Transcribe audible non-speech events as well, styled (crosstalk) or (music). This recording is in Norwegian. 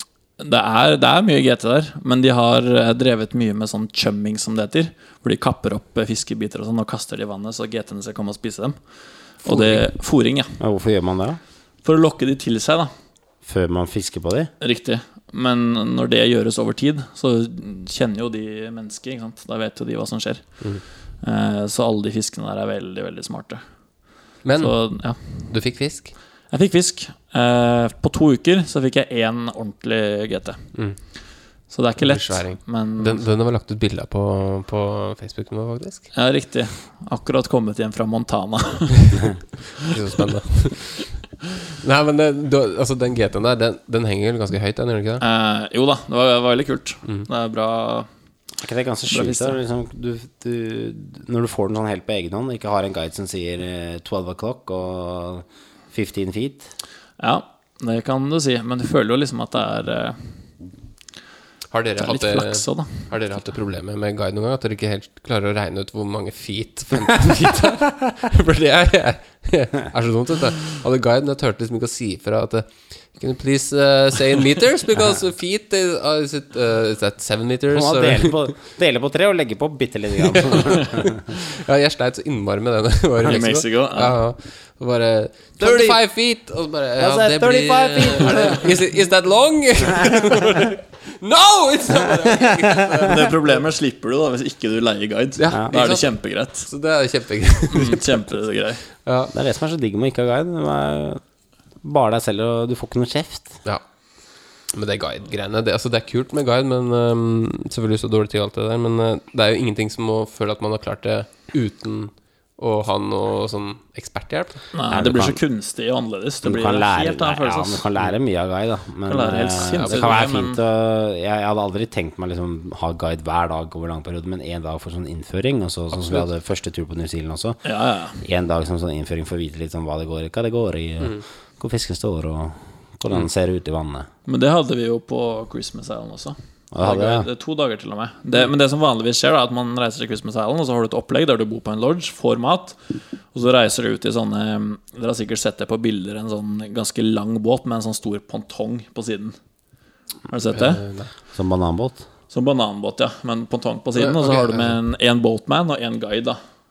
det er, det er mye GT der, men de har eh, drevet mye med sånn chumming, som det heter. Hvor de kapper opp eh, fiskebiter og sånn og kaster det i vannet, så GT-ene skal komme og spise dem. Og det Fôring, ja. Ja, hvorfor gjør man det, da? For å lokke de til seg, da. Før man fisker på de? Riktig. Men når det gjøres over tid, så kjenner jo de mennesket. Ikke sant? Da vet jo de hva som skjer. Mm. så alle de fiskene der er veldig, veldig smarte. Men Så ja. du fikk fisk? Jeg fikk fisk. Eh, på to uker så fikk jeg én ordentlig GT. Mm. Så det er ikke lett. Men Den, den har vi lagt ut bilde av på, på Facebook nå, faktisk. ja, riktig. Akkurat kommet hjem fra Montana. (laughs) Ikke så spennende. Nei, men det, du, altså, den GT-en der, den, den henger vel ganske høyt, den, gjør den ikke det? Eh, jo da, det var, det var veldig kult. Mm. Det er bra Er ikke det ganske sjukt? Liksom, du, du, når du får den sånn helt på egen hånd, ikke har en guide som sier eh, 12 o'clock og 15 feet Ja, det kan du si. Men du føler jo liksom at det er, eh, Har dere, er hatt litt flaks også, har dere hatt det problemet med guide noen gang? At dere ikke helt klarer å regne ut hvor mange feet (laughs) 15 feet er? (laughs) For det er, er så dumt, vet du. Hadde guiden jeg turte liksom ikke å si fra at eh, Can you please uh, say in meters? Because (laughs) feet is, uh, is, it, uh, is that seven meters? Man må dele på, dele på tre og legge på bitte lite grann. Ja, jeg sleit så innmari med det var i I Mexico. Ja. ja. Og bare 35 feet! Og så bare Ja, det blir 35 feet. er det, is, it, is that long? No! It's not det (laughs) problemet slipper du da hvis ikke du leier guide. Ja, Da er det kjempegreit. Så det er kjempegreit. (laughs) Mm, Ja. Det er det som er så digg med å ikke ha guide. Du er bare deg selv, og du får ikke noe kjeft. Ja. Men det guide-greiene det, altså det er kult med guide, men um, selvfølgelig så dårlig tid og alt det der. Men uh, det er jo ingenting som å føle at man har klart det uten å ha noe sånn eksperthjelp. Nei, det blir kan- så kunstig og annerledes. Det Du blir kan lære, helt annen ja, du kan lære mye av guide, da. Men Kan eh, det kan være fint å jeg, jeg hadde aldri tenkt meg liksom ha guide hver dag over lang periode, men én dag for sånn innføring. Og så, sånn som vi hadde første tur på New Zealand også. Ja, ja. En dag som sånn innføring for å vite litt om hva det går, hva det går i, Mm. hvor fisken står, og hvordan den ser ut i vannet. Men det hadde vi jo på Christmas Island også. Det er to dager til og med. Det, men det som vanligvis skjer, er at man reiser til Christmas Island, og så har du et opplegg der du bor på en lodge, får mat, og så reiser du ut i sånne Dere har sikkert sett det på bilder, en sånn ganske lang båt med en sånn stor pontong på siden. Har du sett det? Som bananbåt. Som bananbåt, ja. Med en pontong på siden. Og så har du med en, en boatman og en guide, da.